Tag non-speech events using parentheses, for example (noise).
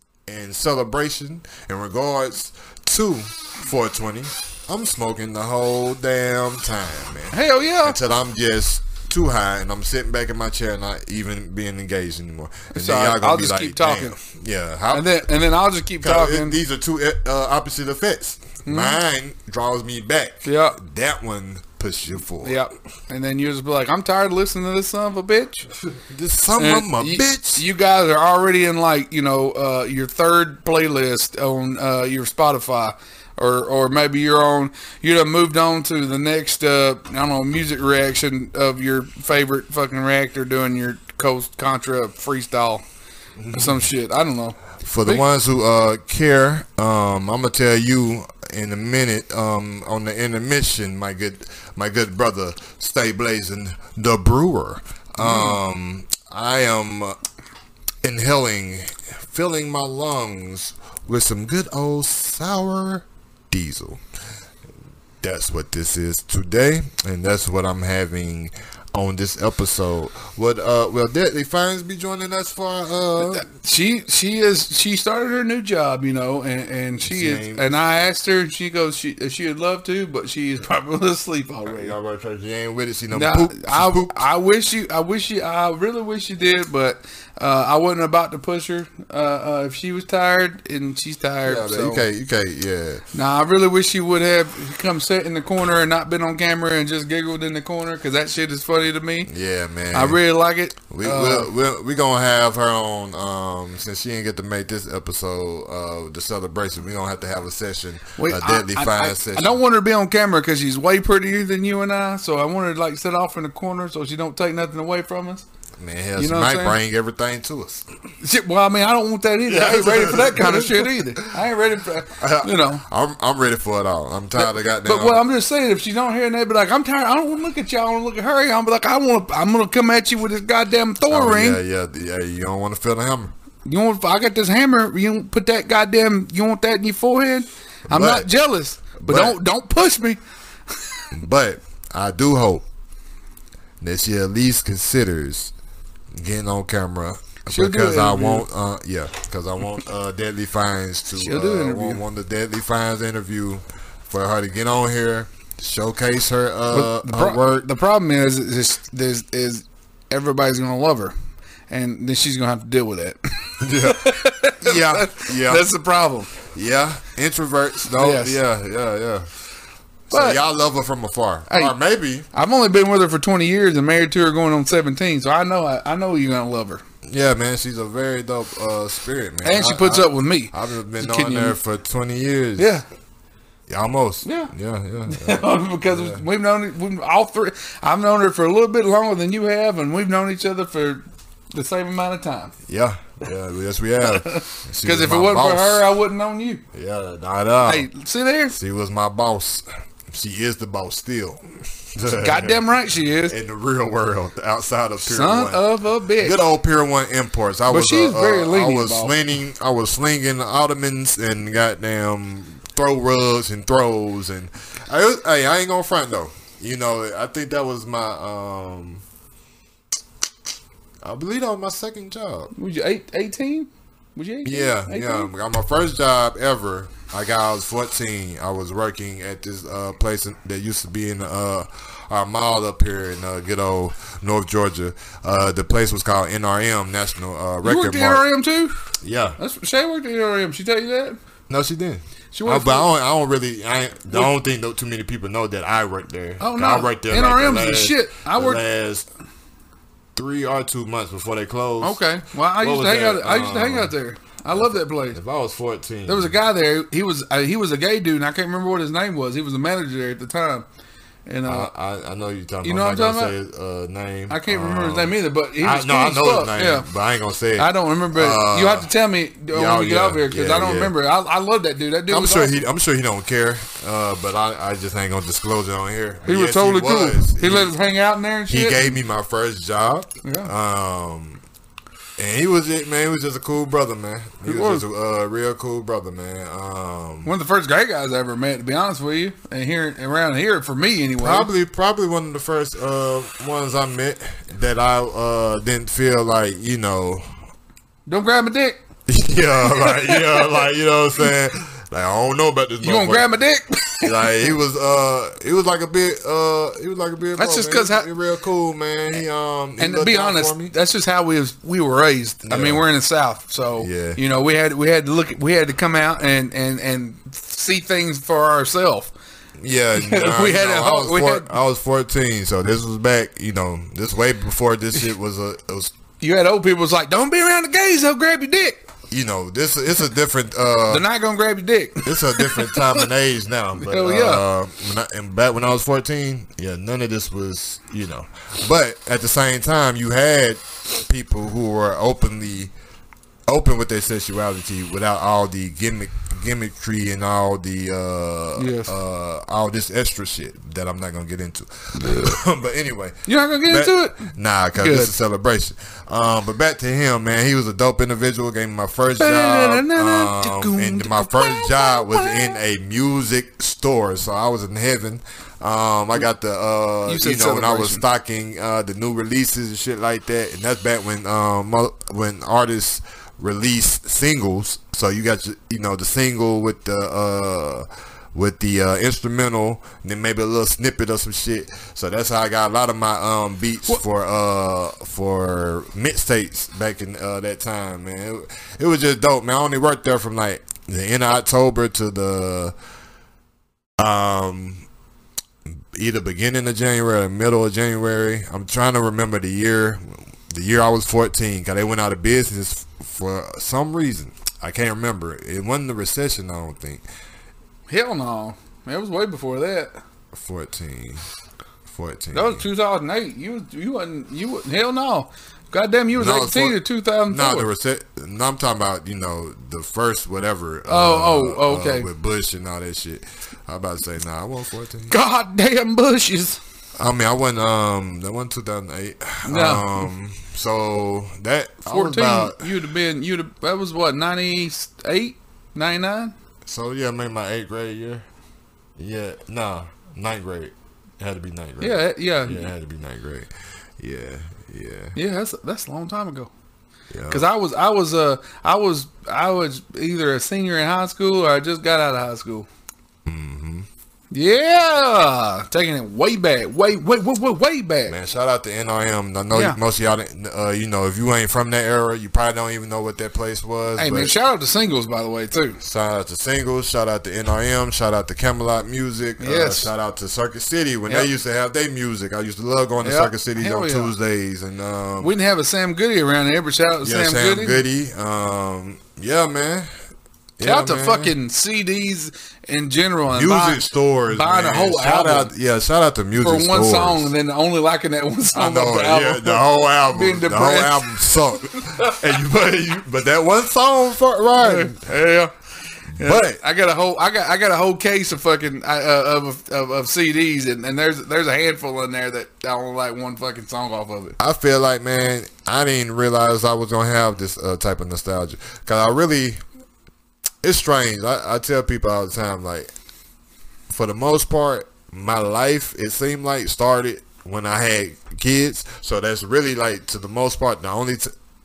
in celebration in regards to 420, I'm smoking the whole damn time, man Hell yeah. until I'm just too high and I'm sitting back in my chair, not even being engaged anymore. And all right. I'll just keep talking. "Damn." Yeah, how, And then and then I'll just keep Cause it- talking. these are two uh, opposite effects. Mine draws me back. Yeah. that one pushes you forward. Yep. And then you just be like, I'm tired of listening to this son of a bitch. This some of my you, bitch. You guys are already in like you know uh, your third playlist on uh, your Spotify, or or maybe you're on you done moved on to the next uh, I don't know music reaction of your favorite fucking reactor doing your Coast Contra freestyle. (laughs) or Some shit. I don't know. For the ones who uh, care, um, I'm gonna tell you in a minute um, on the intermission, my good my good brother, stay blazing the brewer. Um, I am inhaling, filling my lungs with some good old sour diesel. That's what this is today, and that's what I'm having on this episode. What uh, will Deadly Fines be joining us for? Uh, She she is she started her new job, you know, and, and she is Same. and I asked her and she goes she she would love to, but she is (laughs) probably asleep already. Y'all better try. She ain't with it. She done Now, poop. I, I wish you, I wish you, I really wish you did, but uh, I wasn't about to push her. Uh, uh, if she was tired and she's tired, Yeah, man, so. you can't. You can't. Yeah. Nah, I really wish you would have come sit in the corner and not been on camera and just giggled in the corner because that shit is funny to me. Yeah, man. I really like it. we Uh, we'll, we'll, we gonna have her on um since she ain't get to make this episode of the celebration. We gonna have to have a session, wait, a deadly I, I- fine I- session. I don't want her to be on camera because she's way prettier than you and I. So I want her to like sit off in the corner so she don't take nothing away from us. man, hell, you she know what I'm might bring everything to us. Shit, well, I mean, I don't want that either. I ain't ready for that kind of shit either. I ain't (laughs) ready for (laughs) you know. I'm I'm ready for it all. I'm tired of goddamn. But well, I'm just saying, if she's not here, and they be like, "I'm tired. I don't want to look at y'all. I want to look at her. I'm be like, I want to. I'm gonna come at you with this goddamn Thor Oh, ring. yeah, yeah, yeah. You don't want to feel the hammer. You want? I got this hammer. You don't put that goddamn. You want that in your forehead? I'm But- not jealous, but, but- don't don't push me. But I do hope that she at least considers getting on camera She'll do because an I interview. want, uh, yeah, because I want uh, Deadly Fines to She'll do an uh, interview. want, want the Deadly Fines interview for her to get on here showcase her uh, But the, her pro- (laughs) work. the problem is, is, is, is everybody's gonna love her, and then she's gonna have to deal with (laughs) that. yeah, yeah, That's the problem. yeah. Introverts, no, Yes. yeah, yeah, yeah. But- so y'all love her from afar, Hey. or maybe, I've only been with her for twenty years and married to her going on seventeen, so I know I, I know you're gonna love her. yeah, man. She's a very dope uh, spirit, man. And she I- puts I- up with me. I've just been Just on kidding you. there for twenty years. yeah. almost. Yeah. yeah, yeah. yeah. because we've known we all three. I've known her for a little bit longer than you have, and we've known each other for the same amount of time. Yeah, yeah, yes we (laughs) have. Because if it wasn't for her, I wouldn't known you. yeah, nah, nah. Hey, see there? She was my boss. She is the boss still. (laughs) Goddamn right she is. In the real world, outside of Pier Son One. of a bitch. Good old Pier One imports. I was, she's uh, very uh, I lenient, was boss. slinging, I was slinging ottomans and goddamn throw rugs and throws and. I, was- hey, I ain't gonna front though. You know, I think that was my. um I believe that was my second job. Was you eight, 18? Was you 18? Yeah, 18? yeah. I got my first job ever. Like I was 14. I was working at this uh, place in- that used to be in uh, our mall up here in uh, good old North Georgia. Uh, the place was called NRM National uh, You Record worked at Mart. NRM too? Yeah. That's, Shay worked at NRM. She tell you that? No, she didn't. She I, worked but I for- don't, I don't really. I, ain't- I don't think though too many people know that I worked there. Oh, 'Cause no. I worked there. NRM 's like the shit. I the worked- last three or two months before they closed. Okay. Well, I What used was to hang out. that? I used to hang Um, out there. I love that place. If I was 14, There was a guy there. He was uh, he was a gay dude, and I can't remember what his name was. He was a manager there at the time, and uh, I, I, I know you're talking. You about. know I'm what not I'm gonna Say his, uh, name. I can't remember his Um, name either, but he I, was no, I skinny know as his fuck, name, yeah. but I ain't gonna say it. I don't remember. Uh, you have to tell me uh, yeah, when we get yeah, over here because yeah, I don't yeah. remember. I, I love that dude. That dude. I'm was sure awesome. he. I'm sure he don't care. Uh, but I, I just ain't gonna disclose it on here. he was Yes, totally cool. was. He, let us hang out in there and he shit. gave me my first job. Yeah. Um, and he was it, man. He was just a cool brother, man. He, He was, was. just a uh, real cool brother, man. Um, one of the first gay guys I ever met, to be honest with you, and here around here for me anyway. Probably, probably one of the first uh, ones I met that I uh, didn't feel like you know Don't grab my dick. (laughs) (laughs) yeah, like yeah, like you know what I'm saying. Like I don't know about this. You gonna grab my dick? Like (laughs) he was, uh, he was like a bit, uh, he was like a bit. That's bro, just man. 'cause He- how- he real cool, man. He um, he and to looked be out for honest, me. that's just how we was, we were raised. I Yeah. mean, we're in the South, so Yeah. you know we had we had to look we had to come out and and and see things for ourselves. (laughs) yeah, nah, we you had know, a I whole- was we four, had- I was 14, so this was back, you know, this way before this shit was a, it was, You had old people was like, "Don't be around the gays; they'll grab your dick. you know, this it's a different, uh, They're not gonna grab your dick." it's a different time and age now. But Hell yeah. uh, when I, and back when I was fourteen, yeah, none of this was you know. But at the same time, you had people who were openly open with their sexuality without all the gimmick gimmickry and all the uh, Yes. uh, all this extra shit that I'm not gonna get into. (laughs) but anyway, You're not gonna get into it. back- Nah, cause this Good. is a celebration. Um, but back to him, man. He was a dope individual. Gave me my first job, uh, um, and my first job was in a music store. So I was in heaven. Um, I got the uh, You you, said know when I was celebration. stocking uh, the new releases and shit like that. And that's back when um mo- when artists released singles. So you got your, you know the single with the uh with the uh, instrumental and then maybe a little snippet of some shit. So that's how I got a lot of my um beats for uh for mixtapes back in uh, that time, man. It, it was just dope, man. I only worked there from like the end of October to the um either beginning of January or middle of January. I'm trying to remember the year the year I was 14 cuz they went out of business for some reason. I can't remember. It wasn't the recession, I don't think. Hell no. It was way before that. 14. 14. That was 2008. You was- you wasn't you wasn't, hell no. Goddamn, you was No, it was 18 four- to 2004. no, the rece- no, I'm talking about, you know, the first whatever. Oh, oh, okay. with Bush and all that shit. I about to say, nah, I wasn't 14. goddamn bushes. I mean, I wasn't, um, that wasn't 2008. No. Um, so that, 14. 14. you'd have been you'd have, that was what 98, 99. so yeah, I made my eighth grade year. Yeah, nah, ninth grade. It had to be ninth grade. Yeah, Yeah, yeah. it Yeah, had to be ninth grade. Yeah, yeah. that's that's a long time ago. yeah. Cuz I was I was uh I was Mm-hmm. I was either a senior in high school or I just got out of high school. Yeah, taking it way back, way, way, way, way, way back. Man, shout out to NRM. I know Yeah. most of y'all, didn't- uh, you know, if you ain't from that era, you probably don't even know what that place was. hey, but man, shout out to singles by the way too. shout out to Singles. Shout out to NRM. Shout out to Camelot Music. Yes. Uh, shout out to Circuit City. When Yep. they used to have their music, I used to love going to Yep. Circuit City Hell on yeah. Tuesdays. And um, We didn't have a Sam Goody around there, but shout out to yeah, Sam, Sam, Goody. Goody. Um, yeah, man. Shout Yeah, out to man. fucking CDs in general and music buy- stores. buy man. the whole shout album out, yeah. Shout out to music for one stores. song and then only liking that (laughs) one I song know, off the yeah, album. (laughs) the whole album, Being the whole depressed. album sucked. and you, (laughs) but, you, but that one song, fuck right? Yeah. But I got a whole I got I got a whole case of fucking I- uh, of, of of CDs and, and there's there's a handful in there that I only like one fucking song off of it. I feel like, man, I didn't realize I was gonna have this uh, type of nostalgia because I really, it's strange. I, I tell people all the time, like, for the most part, my life it seemed like started when I had kids. So that's really like to the most part the only t-